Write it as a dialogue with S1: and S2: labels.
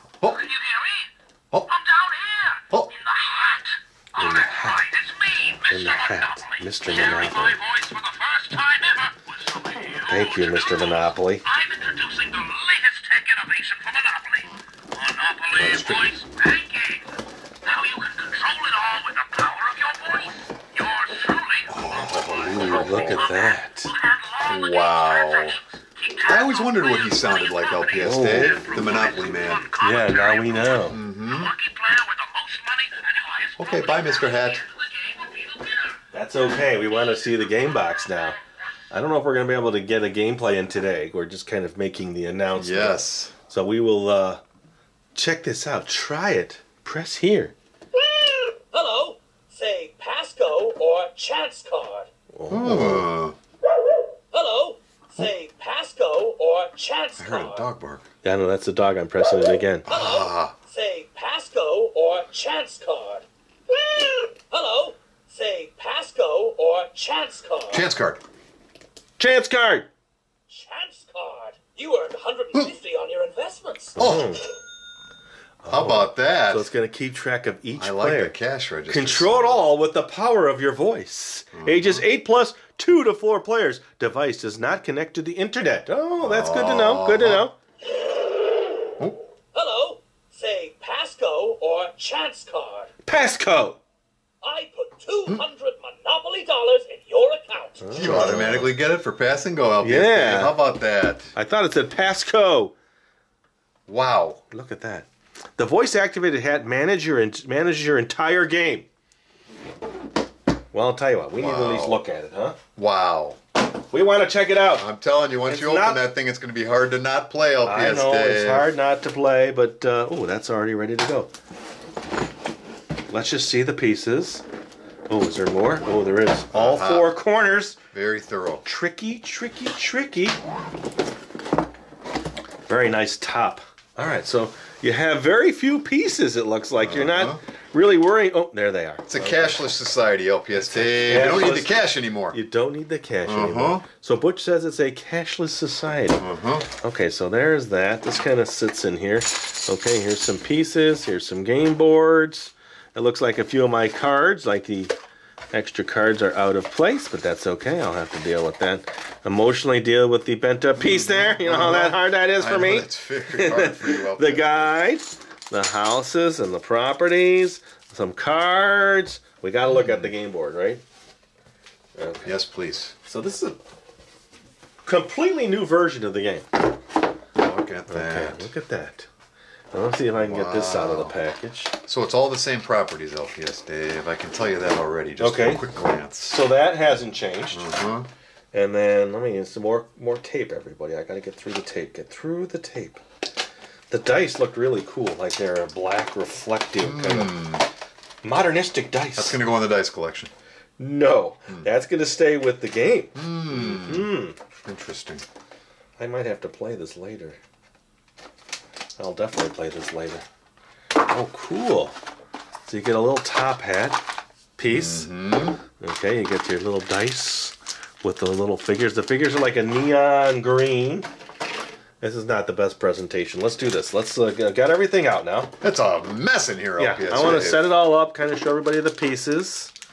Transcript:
S1: Oh,
S2: Can you hear me?
S1: Oh,
S2: I'm down here,
S1: Oh.
S2: in the hat. Oh,
S3: In the hat.
S2: right, it's me, Mr.
S3: In the hat,
S2: Monopoly,
S3: Mr. Monopoly.
S2: my voice for the first time ever with some
S3: Thank you, Mr. Monopoly.
S2: I'm introducing the latest tech innovation for Monopoly. Monopoly Voice Banking. Now you can control it all with the power of your voice. Yours truly.
S3: Ooh, look at that.
S2: will handle all the
S1: Wow.
S2: game's transactions. Keep
S1: I always wondered what he sounded like,
S2: and
S1: LPS
S2: properties,
S1: Dave, the Monopoly man.
S3: Yeah, now we know.
S2: course. The lucky player with the most money and highest
S1: Okay, bye,
S2: property
S1: Mr.
S2: value
S1: Hat.
S2: at the end of the game will be the winner.
S3: That's okay. We want to see the game box now. I don't know if we're going to be able to get a gameplay in today. We're just kind of making the announcement.
S1: yes.
S3: So we will uh, check this out. Try it. Press here.
S4: Hello. Say pass go or Chance card.
S1: Uh,
S4: Hello. Say pass go or Chance
S1: I heard a dog bark.
S3: Yeah, no, that's the dog. I'm pressing it again.
S1: Ah,
S4: Say pass go or Chance card. Hello. Say pass go or Chance card.
S1: chance card.
S3: Chance card.
S4: Chance card. You earned 150 hmm. on your investments.
S1: Oh. oh, how about that?
S3: So it's going to keep track of each
S1: I like
S3: player.
S1: the cash register.
S3: Control it all with the power of your voice. Mm-hmm. Ages 8 plus, 2 to 4 players. Device does not connect to the internet. Oh, that's good to know. Good to uh-huh. know.
S4: Hello. Say pass go or Chance card.
S3: Pasco.
S4: I put 200 Monopoly dollars in your account.
S1: You automatically get it for pass and go, LPS
S3: Yeah.
S1: How about that?
S3: I thought it said Pasco.
S1: Wow.
S3: Look at that. The voice activated hat manage your manages your entire game. Well, I'll tell you what. We need to at least look at it, huh?
S1: Wow.
S3: We want to check it out.
S1: I'm telling you, once
S3: It's
S1: you open
S3: not-
S1: that thing, it's going to be hard to not play LPS
S3: I know
S1: Dave.
S3: it's hard not to play, but uh, oh, that's already ready to go. Let's just see the pieces. Oh, is there more? Oh, there is. All
S1: Uh-huh.
S3: four corners.
S1: Very thorough.
S3: Tricky, tricky, tricky. Very nice top. All right, so you have very few pieces. It looks like you're
S1: Uh-huh.
S3: not really worrying. Oh, there they are.
S1: It's a cashless society, LPS Dave. You don't need the cash anymore.
S3: You don't need the cash
S1: Uh-huh.
S3: anymore. So Butch says it's a cashless society.
S1: Uh-huh.
S3: Okay, so there's that. This kind of sits in here. Okay, here's some pieces. Here's some game boards. It looks like a few of my cards, like the extra cards, are out of place, but that's okay. I'll have to deal with that. Emotionally deal with the bent up piece there. You know how that hard that is
S1: I
S3: for
S1: know
S3: me?
S1: That's very hard for you,
S3: the guide, the houses and the properties, some cards. We got to look at the game board, right? Okay.
S1: Yes, please.
S3: So this is a completely new version of the game.
S1: Look at
S3: Okay,
S1: that.
S3: look at that. Let's see if I can get this out of the package.
S1: So it's all the same properties, LPS Dave. I can tell you that already, just
S3: Okay.
S1: a quick glance.
S3: So that hasn't changed.
S1: Uh-huh.
S3: And then let me get some more more tape, everybody. I gotta get through the tape. Get through the tape. The dice look really cool, like they're a black reflective kind of modernistic dice.
S1: That's going to go in the dice collection.
S3: No, that's gonna stay with the game. Hmm. Hmm.
S1: Interesting.
S3: I might have to play this later. I'll definitely play this later. Oh, cool. So you get a little top hat piece. Mm-hmm. Okay, you get your little dice with the little figures. The figures are like a neon green. This is not the best presentation. Let's do this. Let's uh, got everything out now.
S1: That's a mess in here,
S3: Yeah, I want to set it all up, kind of show everybody the pieces.